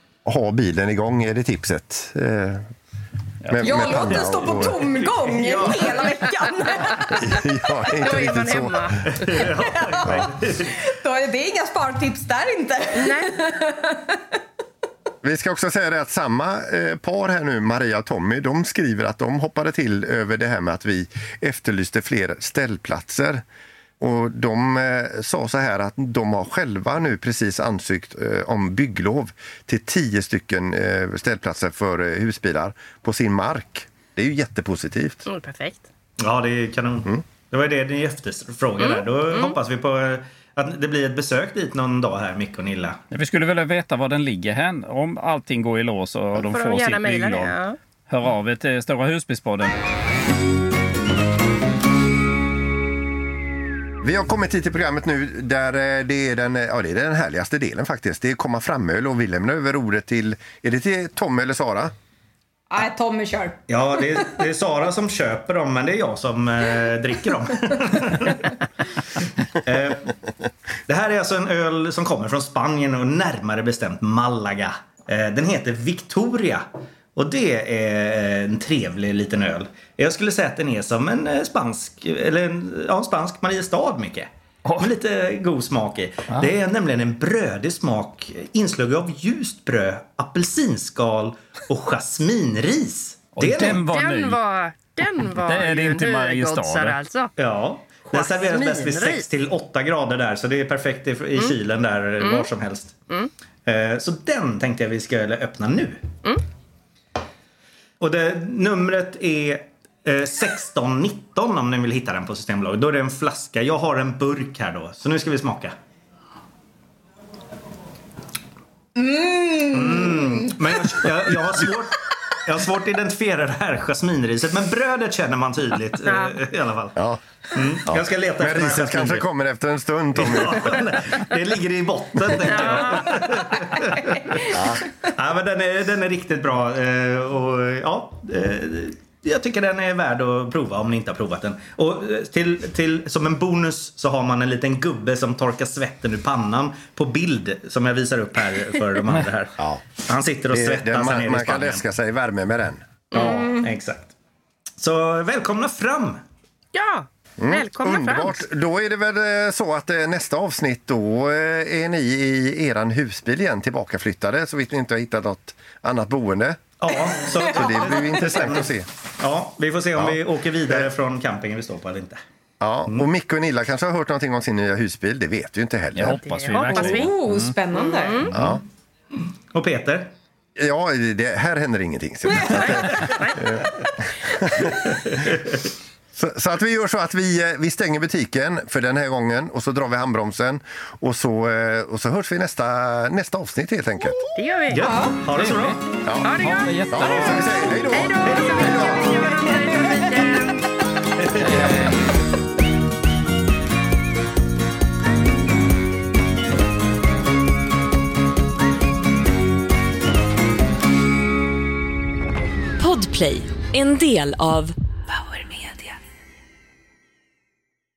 Ha bilen igång är det tipset. Eh, med- med Jag panna låter den stå på och- tomgång hela veckan. Ja, inte Då är man riktigt så. hemma. Då är det inga spartips där inte. Vi ska också säga det att samma eh, par här nu, Maria och Tommy, de skriver att de hoppade till över det här med att vi efterlyste fler ställplatser. Och de eh, sa så här att de har själva nu precis ansökt eh, om bygglov till tio stycken eh, ställplatser för eh, husbilar på sin mark. Det är ju jättepositivt. Mm, perfekt. Ja, det är kanon. Det var ju det ni efterfrågade. Då hoppas vi på eh, att det blir ett besök dit någon dag här, Micke och Nilla. Vi skulle vilja veta var den ligger hän. Om allting går i lås och de Får får, de gärna sitt mejla det, bygglov. ja. Hör av er till Stora Husbilspodden. Vi har kommit hit till programmet nu där eh, det är den, ja, det är den härligaste delen faktiskt. Det är komma framöl och vi lämnar över ordet till, är det till Tommy eller Sara? Nej, Tommy kör. Ja, det är, det är Sara som köper dem, men det är jag som eh, dricker dem. eh, det här är alltså en öl som kommer från Spanien och närmare bestämt Malaga. Eh, den heter Victoria och det är eh, en trevlig liten öl. Jag skulle säga att den är som en eh, spansk, eller en, ja, en spansk Mariestad, Micke. Med lite god smak i. Det är nämligen en brödig smak, inslag av ljust bröd, apelsinskal och jasminris. Och är nog- den var ny. Den var, den var Det är det ju inte en Mariestad, högoddsare, det. alltså. Ja. Den serveras bäst vid Jasminris. 6 till 8 grader där så det är perfekt i, i kylen där var som helst. Eh, Så den tänkte jag vi ska öppna nu. Och det, numret är eh, 1619 om ni vill hitta den på Systembolaget. Då är det en flaska. Jag har en burk här då. Så nu ska vi smaka. Mm. Men jag, jag, jag har svårt... Jag har svårt att identifiera det här jasminriset, men brödet känner man tydligt eh, i alla fall. Ja. Mm. Jag ska leta Men efter den här riset kanske jasminbulken. kommer efter en stund, Tommy. Det ligger i botten, tänker jag. ja, men den, är, den är riktigt bra. eh, Och, ja, eh, jag tycker den är värd att prova om ni inte har provat den. Och eh, till, till, som en bonus så har man en liten gubbe som torkar svetten ur pannan på bild som jag visar upp här för de andra här. Ja. Han sitter och Det- svettas den, här nere man, i man kan Spanien. läska sig i värme med den. Mm, Ja, exakt. Så välkomna fram! Ja, Mm, välkomna fram. Underbart. Då är det väl eh, så att eh, nästa avsnitt då eh, är ni i eran husbil igen tillbakaflyttade så vitt ni inte har hittat något annat boende. Ja, så, Så det blir ju intressant att se. ja, vi får se om Ja. Eh. vi åker vidare från campingen vi står på eller inte. Ja, och Micke och Nilla kanske har hört någonting om sin nya husbil. Det vet vi ju inte Jag heller. hoppas vi Det hoppas verkligen. Oh, spännande. Ja. Och Peter? Ja, det, här händer ingenting. Så, så, så att vi gör så att vi, eh, vi stänger butiken för den här gången och så drar vi handbromsen och så, eh, och så hörs vi nästa, nästa avsnitt helt enkelt. Det gör vi. Ja, ha det så bra! Ha det Ja, det är gott! Ja, jättebra. så vi säger hej då! Hej då! Så mycket älskar varandra i trafiken. Podplay, en del av Power Media.